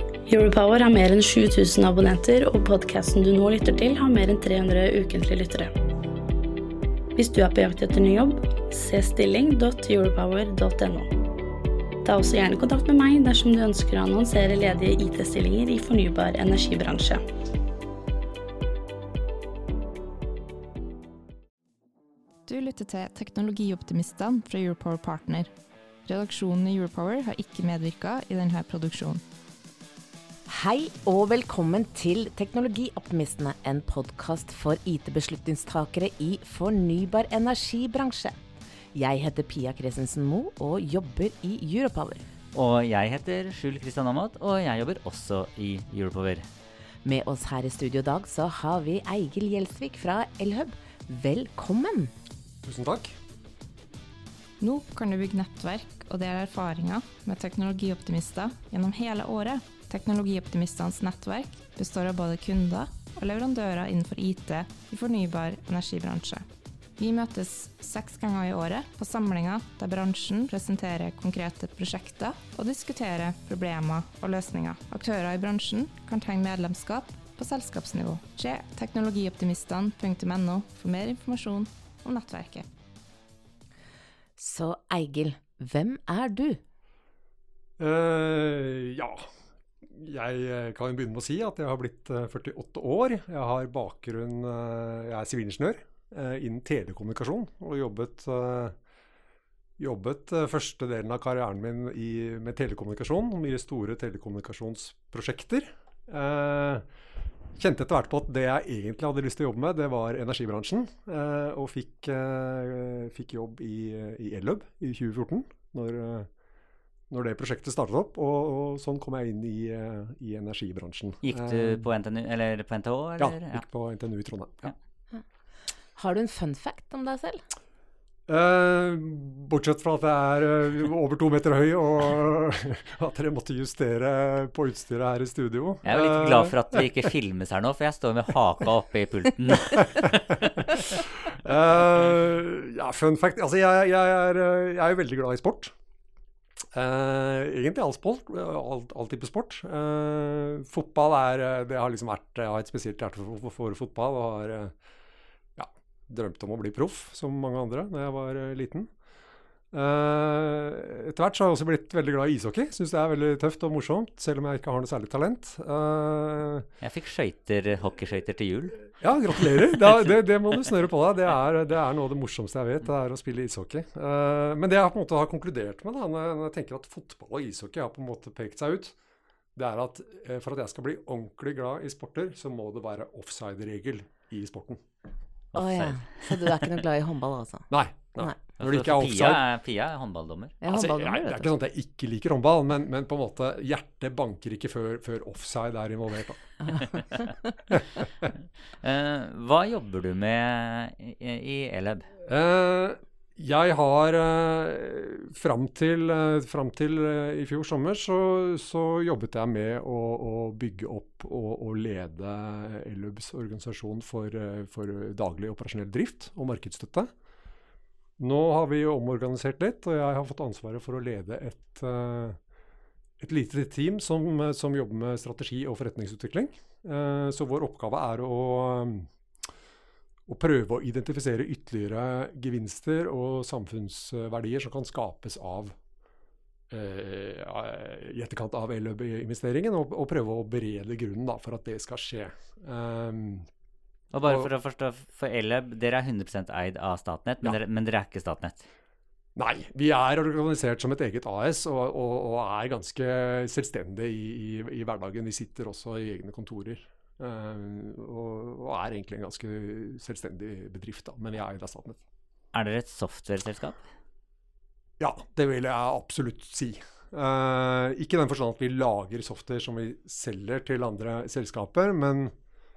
Europower har mer enn 7000 abonnenter, og podkasten du nå lytter til, har mer enn 300 ukentlige lyttere. Hvis du er på jakt etter ny jobb, se stilling.europower.no. Ta også gjerne kontakt med meg dersom du ønsker å annonsere ledige IT-stillinger i fornybar energibransje. Du lytter til Teknologioptimistene fra Europower Partner. Redaksjonen i Europower har ikke medvirka i denne produksjonen. Hei og velkommen til Teknologioptimistene, en podkast for IT-beslutningstakere i fornybar energibransje. Jeg heter Pia Kresensen Moe og jobber i Europower. Og jeg heter Skjul Kristian Amat, og jeg jobber også i Europower. Med oss her i studio i dag så har vi Eigil Gjelsvik fra Elhub. Velkommen! Tusen takk. Nå kan du bygge nettverk og dele erfaringer med teknologioptimister gjennom hele året. Teknologioptimistenes nettverk består av både kunder og leverandører innenfor IT i fornybar energibransje. Vi møtes seks ganger i året på samlinger der bransjen presenterer konkrete prosjekter og diskuterer problemer og løsninger. Aktører i bransjen kan tegne medlemskap på selskapsnivå. Se teknologioptimistene.no for mer informasjon om nettverket. Så Eigil, hvem er du? Uh, ja, jeg eh, kan begynne med å si at jeg har blitt eh, 48 år. Jeg har bakgrunn eh, Jeg er sivilingeniør eh, innen telekommunikasjon og jobbet eh, Jobbet eh, første delen av karrieren min i, med telekommunikasjon, mye store telekommunikasjonsprosjekter. Eh, kjente etter hvert på at det jeg egentlig hadde lyst til å jobbe med, det var energibransjen. Eh, og fikk, eh, fikk jobb i, i Ellub i 2014, når, eh, når det prosjektet startet opp. Og, og sånn kom jeg inn i, i energibransjen. Gikk du på NTNU, eller på NTH? Ja, gikk på NTNU i Trondheim. Ja. Har du en fun fact om deg selv? Eh, bortsett fra at jeg er eh, over to meter høy, og at dere måtte justere på utstyret her i studio. Jeg er jo litt glad for at vi ikke filmes her nå, for jeg står med haka oppe i pulten. Eh, ja, fun fact Altså, jeg, jeg, er, eh, jeg er jo veldig glad i sport. Eh, egentlig all sport. All, all type sport. Eh, fotball er eh, Det har liksom vært Jeg har et spesielt hjerte for, for, for fotball. Og har eh, ja, drømt om å bli proff, som mange andre, da jeg var eh, liten. Uh, etter hvert så har jeg også blitt veldig glad i ishockey. Syns det er veldig tøft og morsomt, selv om jeg ikke har noe særlig talent. Uh, Jeg fikk skøyter, hockeyskøyter til jul. ja, gratulerer. Det, det, det må du snøre på deg. Det er, det er noe av det morsomste jeg vet, det er å spille ishockey. Uh, men det jeg på en måte har konkludert med, da, når jeg, tenker at fotball og ishockey har på en måte pekt seg ut, det er at for at jeg skal bli ordentlig glad i sporter, så må det være offside-regel i sporten. Å ja. Så du er ikke noe glad i håndball, altså? Nei. nei. Nei. Når det ikke er Pia, offside er- Pia er håndballdommer. Ja, Altså, jeg, det er ikke sånn at jeg ikke liker håndball, men, men på en måte hjertet banker ikke før, før offside er involvert. Da. Eh, hva jobber du med i, i Eleb? Eh, jeg har eh, fram til, eh, fram til eh, i fjor sommer så, så jobbet jeg med å, å bygge opp og, og lede Ellubs organisasjon for, for daglig operasjonell drift og markedsstøtte. Nå har vi omorganisert litt, og jeg har fått ansvaret for å lede et, et lite team som, som jobber med strategi og forretningsutvikling. Så vår oppgave er å å prøve å identifisere ytterligere gevinster og samfunnsverdier som kan skapes av eh, i etterkant av Eløb-investeringen, og, og prøve å berede grunnen da, for at det skal skje. Um, Og bare Og- for å forstå, for Eleb, dere er 100% eid av Statnett, men, Ja. dere, men dere er ikke Statnett? nei, vi er organisert som et eget AS og, og, og er ganske selvstendige i, i, i hverdagen. Vi sitter også i egne kontorer. Eh, og, og er egentlig en ganske selvstendig bedrift, da, men vi er eid av Statnett. Er dere et software-selskap? Ja, det vil jeg absolutt si. Eh, ikke i den forstand at vi lager software som vi selger til andre selskaper, men